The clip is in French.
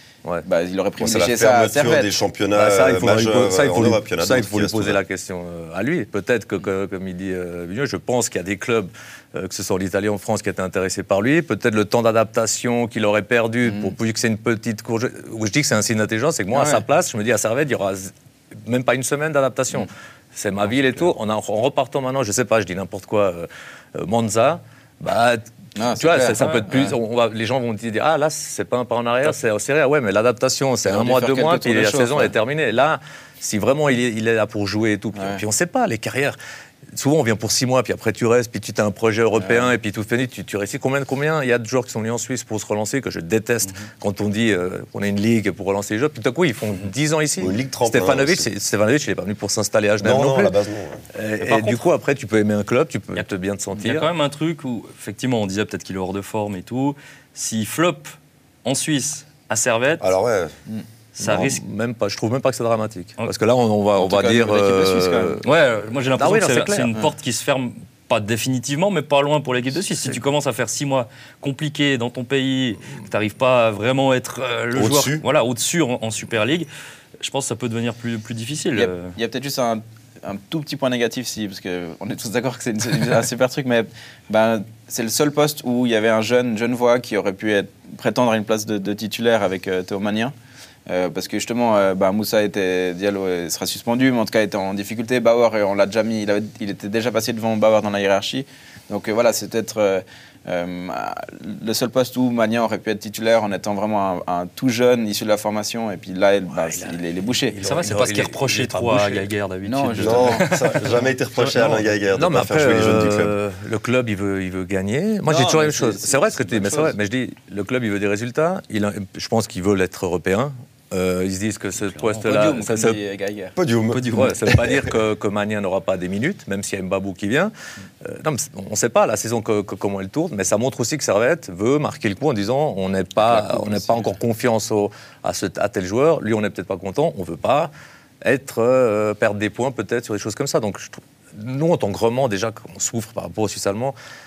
Ouais. bah, il aurait Bon, c'est privilégié la ça à fermeture Servette. des championnats Bah, ça, il euh, faudra lui, majeurs po- ça, il euh, faut en lui- Europe. Il y en a ça, il d'autres faut qui lui restent poser ouverts. la question euh, à lui. Peut-être que, que- comme il dit euh, Vigneux, je pense qu'il y a des clubs, euh, que ce soit l'Italie ou en France, qui étaient intéressés par lui. Peut-être le temps d'adaptation qu'il aurait perdu, Mm. pour, vu que c'est une petite courge. Où je dis que c'est un signe d'intelligence, c'est que moi, Ah Ouais. à sa place, je me dis à Servette, il y aura z- même pas une semaine d'adaptation. Mm. C'est Ah, ma ville et tout. En, en repartant maintenant, je sais pas, je dis n'importe quoi, euh, euh, Monza, bah. Ah, c'est tu vois, clair. ça, ça peut être plus. Ouais. on va- les gens vont te dire Ah, là, c'est pas un pas en arrière, c'est en série. Ah Ouais, mais l'adaptation, c'est Il aurait un dû mois, faire deux quelques mois, tours puis de la chauffe, saison ouais. est terminée. Là, si vraiment il est, il est là pour jouer et tout, puis, Ouais. puis on ne sait pas, les carrières. Souvent, on vient pour six mois, puis après tu restes, puis tu as un projet européen, et puis tout finit, tu, tu réussis. Combien, combien il y a de joueurs qui sont venus en Suisse pour se relancer, que je déteste quand on dit euh, qu'on a une ligue pour relancer les joueurs, puis tout à coup, ils font dix ans ici. Ou une ligue tremplin, Stefanovic, aussi. c'est- Stefanovic, il n'est pas venu pour s'installer à Genève Non, non, non, à plus. la base, non. ouais. Et, par et du coup, après, tu peux aimer un club, tu peux Il y a- te bien te Il y a sentir. quand même un truc où, effectivement, on disait peut-être qu'il est hors de forme et tout. S'il flop en Suisse à Servette, Alors, ouais. ça Non, risque. même pas, je trouve même pas que c'est dramatique. En- Parce que là, on, on va, on tout va cas, dire. euh, l'équipe de Suisse, quand même. Ouais, moi j'ai l'impression Ah oui, que non, c'est- c'est clair. c'est une porte qui se ferme pas définitivement, mais pas loin pour l'équipe de Suisse. Si tu commences à faire six mois compliqués dans ton pays, que tu n'arrives pas à vraiment être euh, le joueur Au-dessus. voilà, au-dessus en, en Super League, je pense que ça peut devenir plus, plus difficile. Il y a, Euh, il y a peut-être juste un, un tout petit point négatif, si, parce qu'on est tous d'accord que c'est une- un super truc, mais ben, c'est le seul poste où il y avait un jeune, jeune voix qui aurait pu être- prétendre à une place de, de titulaire avec euh, Théomania. Euh, parce que justement, euh, ben, Moussa était, Diallo euh, sera suspendu, mais en tout cas était en difficulté. Bauer, euh, on l'a déjà mis, il, avait- il était déjà passé devant Bauer dans la hiérarchie. Donc euh, voilà, c'est peut-être euh, euh, le seul poste où Magnan aurait pu être titulaire en étant vraiment un, un tout jeune issu de la formation. Et puis là, il, ben, il a- il est- il est bouché. il ça va, c'est non, pas ce il qui est est- il reproché est pas trop à bouché. Gaguerre d'habitude. Non, de- Non, ça n'a jamais été reproché à Alain Geiger de Non, mais pas après, faire jouer les jeunes du club. euh, le club, il veut, il veut gagner. Moi, Non, j'ai toujours la mais même c'est- chose. c'est- C'est vrai ce que c'est tu dis, une mais bonne c'est vrai. chose. Mais je dis, le club, il veut des résultats. Il a- je pense qu'ils veulent être européens. Euh, ils se disent que ce poste-là, Podium, ça, comme ça, dit euh, Geiger. Podium. Ouais, ça ne veut pas dire que, que Magnin n'aura pas des minutes, même s'il y a Mbabou qui vient. Euh, non, mais c'est- on ne sait pas la saison que- que- comment elle tourne, mais ça montre aussi que Servette veut marquer le coup en disant on n'est La pas, coupe on n'est aussi. pas encore confiance au- à, ce- à tel joueur, lui on n'est peut-être pas content, on ne veut pas être, euh, perdre des points peut-être sur des choses comme ça. Donc je trouve- nous, en tant que Romans, déjà qu'on souffre par rapport aux Suisse allemands,